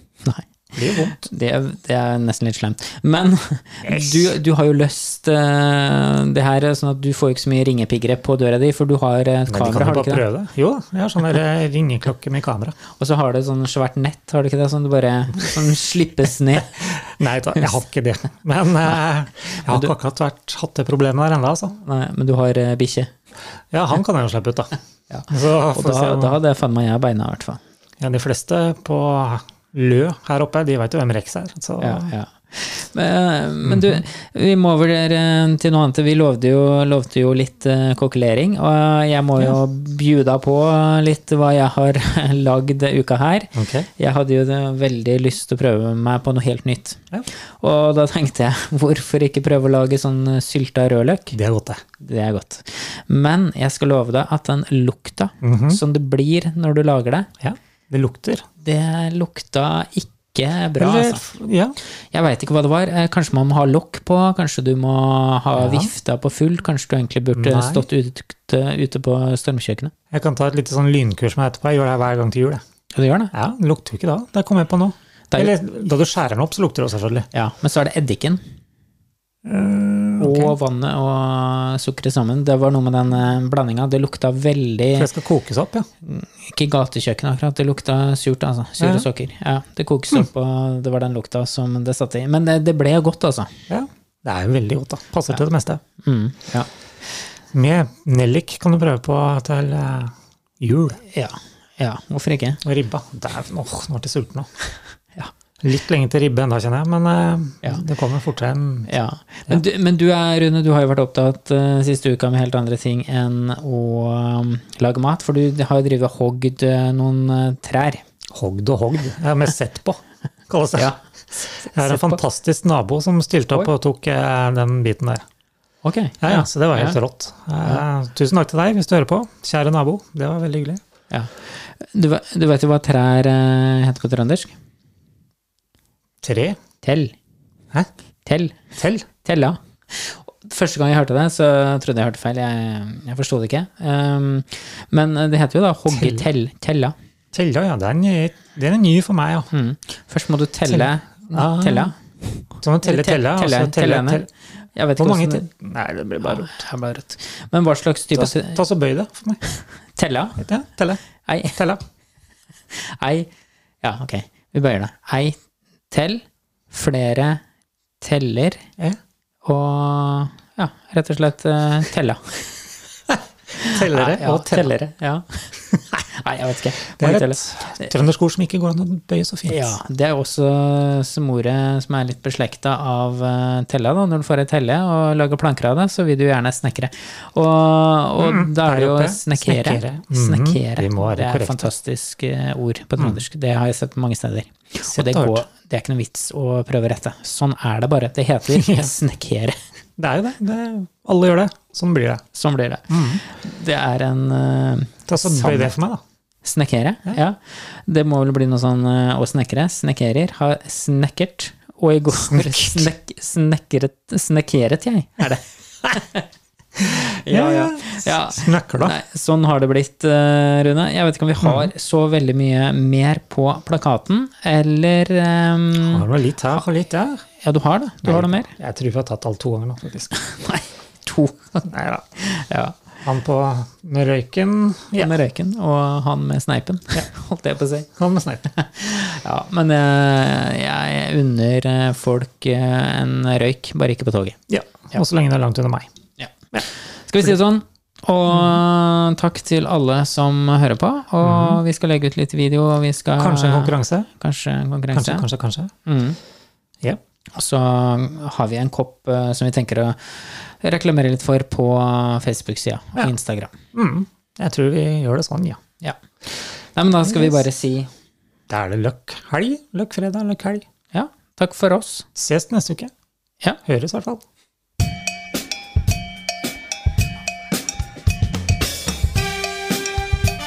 Nei. Det blir jo vondt. Det, er- det er nesten litt slemt. Men Yes. du, du har jo løst eh, det her, sånn at du får ikke så mye ringepiggere på døra di, for du har eh, Men et de kan jo kamera, har bare du ikke det? prøve det. Jo da, jeg har sånn der eh, ringeklokke med kamera. Og så har du sånn svært nett, har du ikke det? Sånn du bare som slippes ned. Nei, da, jeg har ikke det. Men eh, jeg har ikke akkurat vært, hatt det problemet der ennå, altså. Nei, men du har eh, bikkje. Ja, han kan jeg jo slippe ut, da. Ja. Så Og får vi se da, om- da hadde jeg faen meg jeg beina, i hvert fall. ja, de fleste på Lø her oppe, de veit jo hvem Rex er. Så Ja, ja. Men, men du, vi må over der eh, til noe annet. Vi lovde jo, lovde jo litt eh, kokkelering, og jeg må jo bjuda på litt hva jeg har lagd uka her. ok. Jeg hadde jo det- veldig lyst til å prøve meg på noe helt nytt. Ja. Og da tenkte jeg, hvorfor ikke prøve å lage sånn sylta rødløk? Det er godt, det. Det er godt. Men jeg skal love deg at den lukta Mhm. som det blir når du lager det, Ja, det lukter. det lukta ikke bra. Eller- Altså. Ja, Jeg veit ikke hva det var. Eh, Kanskje man må ha lokk på, kanskje du må ha Ja. vifta på fullt, kanskje du egentlig burde Nei. stått ute, ute på stormkjøkkenet. jeg kan ta et lite sånn lynkurs med etterpå. Jeg gjør det her hver gang til jul. jeg. Ja, du gjør det. Ja, det lukter jo ikke da. Det kommer jeg på nå. Det er- Eller da du skjærer den opp, så lukter det også, selvfølgelig. Ja, men så er det eddiken. Eh, Og vannet og sukkeret sammen. Det var noe med den blandinga. Det lukta veldig For det skal kokes opp, ja. Ikke gatekjøkken akkurat, det lukta surt, altså. Sure Ja. Mm. sokker. Ja, det kokes opp, og det var den lukta som det satte i. Men det, det ble godt, altså. ja. Det er jo veldig godt, da. Passer til det meste. Mm, ja. Med nellik kan du prøve på til eh, jul. ja. Ja, hvorfor ikke? Og ribba. Dæven, åh, nå ble jeg sulten nå. Ja. Litt lenge til ribbe ennå, kjenner jeg, men eh, Ja. det kommer fortere enn Ja. Men, Du, men du er, Rune, du har jo vært opptatt eh, siste uka med helt andre ting enn å um, lage mat, for du har jo drevet og hogd eh, noen eh, trær. hogd og hogd. Jeg har mest sett på, kalles det. Ja. Jeg har en Sett på. fantastisk nabo som stilte opp Oi. og tok eh, den biten der. Ok. Ja, ja, så det var helt rått. Eh, Tusen takk til deg hvis du hører på, kjære nabo. Det var veldig hyggelig. Ja. Du, ve- du vet jo hva trær eh, heter på trøndersk? Tre. Tell. Hæ? Tell. Tell. Tella. Første gang jeg hørte det, så trodde jeg hørte feil. Jeg, jeg forsto det ikke. Um, men det heter jo da hogge Telle. tell. Tella. Tella, ja. Det er, ny, det er en ny for meg, ja. Mm. Først må du telle Ah. tella. Så man teller Eller te- tella, og telle- så teller tellene. tell- Jeg vet Hvor ikke mange hvordan- til? Nei, det blir bare Ja, det er bare rødt. Men hva slags type Ta, ta så bøy det for meg. Tella? Ja, telle. Ei. Tella. Ei. Ja, ok. Vi bøyer det. Ei tell, flere teller Ja. og ja, rett og slett eh, tella. Tellere ja, og tellere. Ja. Nei, jeg vet ikke. Det Mange er teller. et trøndersk ord som ikke går an å bøye så fint. Ja, det er også som ordet som er litt beslekta av eh, tella. da, Når du får ei telle og lager planker av det, så vil du gjerne snekre. Og, og da er der det jo oppe. snekkere. Snekkere. Mhm, Snekkere. vi må være Det er korrekte. et fantastisk eh, ord på Mm. trøndersk. Det har jeg sett mange steder. Sett Og det, og går, hørt. det er ikke noe vits å prøve å rette. Sånn er det bare. Det heter snekkere. Det er jo det. det alle gjør det. Sånn blir det. Sånn blir det. Mm. Det er en eh, Ta så Bøy det for meg, da. Snekkere, ja. Det må vel bli noe sånn eh, å snekre. Snekkerer. Har snekkert. Og i går snek, snekret, snekkeret jeg, er det. ja. Snakker, da. Nei, sånn har det blitt, eh, Rune. Jeg vet ikke om vi har så veldig mye mer på plakaten, eller eh, Har du litt her og litt der? Ja, du har det. Du har det mer? Jeg tror vi har tatt alt to ganger nå, faktisk. Nei, to. Nei da. ja. Han på med røyken Han med røyken, og han med sneipen, holdt jeg på å si. Han med sneipen. Ja, men eh, jeg unner eh, folk eh, en røyk, bare ikke på toget. Ja. Og så lenge det er langt unna meg. Skal vi si det sånn? Og takk til alle som hører på. Og vi skal legge ut litt video, og vi skal Mhm. Kanskje en konkurranse? Kanskje en konkurranse. Kanskje, kanskje, kanskje. Mm. Ja. Og så har vi en kopp eh, som vi tenker å reklamere litt for på Facebook-sida og Ja. Instagram. Mm. Jeg tror vi gjør det sånn, ja. Ja. Nei, men da skal vi bare si Da er det løkk helg. Løkk fredag, løkk helg. ja, takk for oss. Ses neste uke. Ja. Høres i hvert fall.